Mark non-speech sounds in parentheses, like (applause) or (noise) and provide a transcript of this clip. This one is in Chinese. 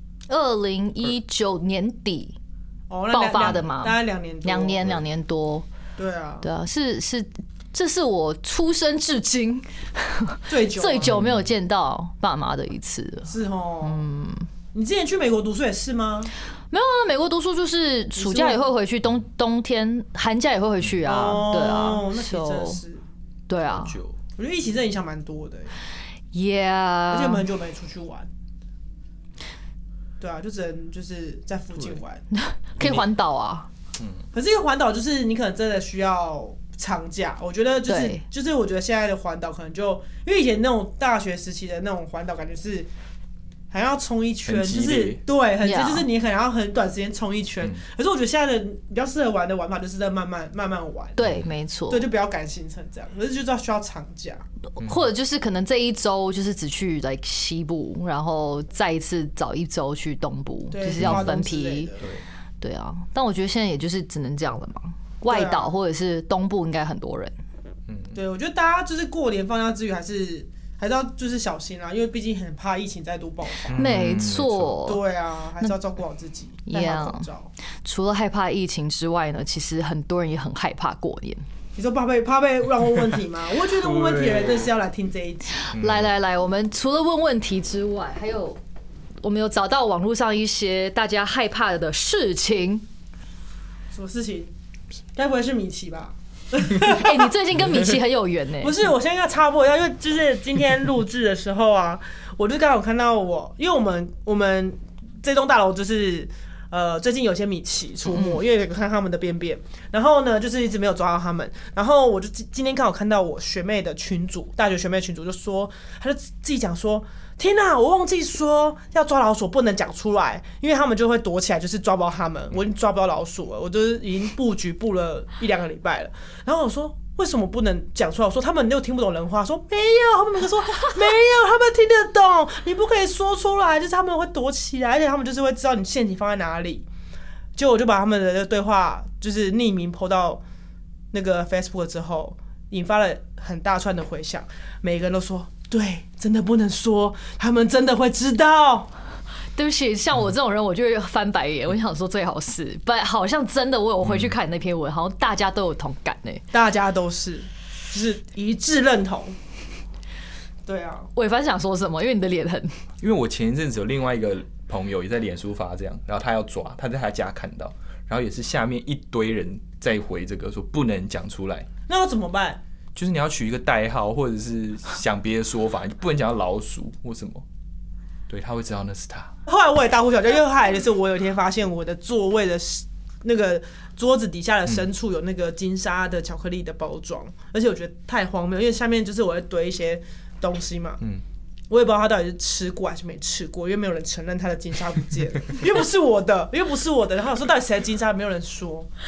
二零一九年底哦，那爆两发两的嘛大概两年多，两年两年多，对啊，对啊，是是，这是我出生至今最久啊最久没有见到爸妈的一次了。是哦，嗯，你之前去美国读书也是吗？没有啊，美国读书就是暑假也会回去，冬冬天、寒假也会回去啊，嗯哦对啊那其实真的 so 啊是，对啊久，我觉得疫情真的影响蛮多的欸，而且我们，Yeah，很久没出去玩。对啊，就只能就是在附近玩。可以环岛啊，嗯可是一个环岛就是你可能真的需要长假，我觉得就是对就是我觉得现在的环岛可能就因为以前那种大学时期的那种环岛感觉是。还要冲一圈，很就激是烈对，很 Yeah 嗯就是你可能要很短时间冲一圈。可是我觉得现在的比较适合玩的玩法就是在慢慢慢慢玩，对，没错对，，就不要赶行程这样。可是就知道需要长假，或者就是可能这一周就是只去 like 西部，然后再一次找一周去东部，就对，是要花东分之类批的，对啊。但我觉得现在也就是只能这样了嘛，外岛或者是东部应该很多人，对，我觉得大家就是过年放假之余，还是还是要就是小心啊啦，因为毕竟很怕疫情再度爆发。没嗯没错错。对啊，还是要照顾好自己，戴好口罩。除了害怕疫情之外呢，其实很多人也很害怕过年。你说怕被怕被让问问题吗？我觉得问问题的人真是要来听这一集。嗯来来来，我们除了问问题之外，还有我们有找到网络上一些大家害怕的事情。 (laughs) 什么事情？该不会是米奇吧？哎、你最近跟米奇很有缘呢、不是，我现在要插播一下，因为就是今天录制的时候啊，我就刚好看到我，因为我们我们这栋大楼就是呃最近有些米奇出没，因为有看他们的便便，然后呢就是一直没有抓到他们，然后我就今今天刚好看到我学妹的群主，大学学妹群主就说，她就自己讲说。天呐、我忘记说要抓老鼠，不能讲出来，因为他们就会躲起来，就是抓不到他们。我已经抓不到老鼠了，我就是已经布局布了一两个礼拜了。然后我说为什么不能讲出来？我说他们又听不懂人话，说没有，他们每个说没有，他们听得懂，你不可以说出来，就是他们会躲起来，而且他们就是会知道你陷阱放在哪里。结果我就把他们的对话就是匿名 PO 到那个 Facebook 之后，引发了很大串的回响，每个人都说。对，真的不能说，他们真的会知道。对不起，像我这种人，我就会翻白眼。我想说最好是，不，好像真的我有回去看那篇文，好像大家都有同感呢、大家都是，就是一致认同。对啊，伟凡想说什么？因为你的脸很因为我前一阵子有另外一个朋友也在脸书发这样，然后他要抓，他在他家看到，然后也是下面一堆人在回这个说不能讲出来，那要怎么办？就是你要取一个代号，或者是想别的说法，你不能讲到老鼠或什么，对他会知道那是他。后来我也大呼小叫，因为后来就是我有一天发现我的座位的那个桌子底下的深处有那个金沙的巧克力的包装，而且我觉得太荒谬，因为下面就是我会堆一些东西嘛，嗯。我也不知道他到底是吃过还是没吃过，因为没有人承认他的金沙不见 (laughs) 了，又不是我的，又不是我的。然后我说到底谁的金沙，没有人 (laughs) 说。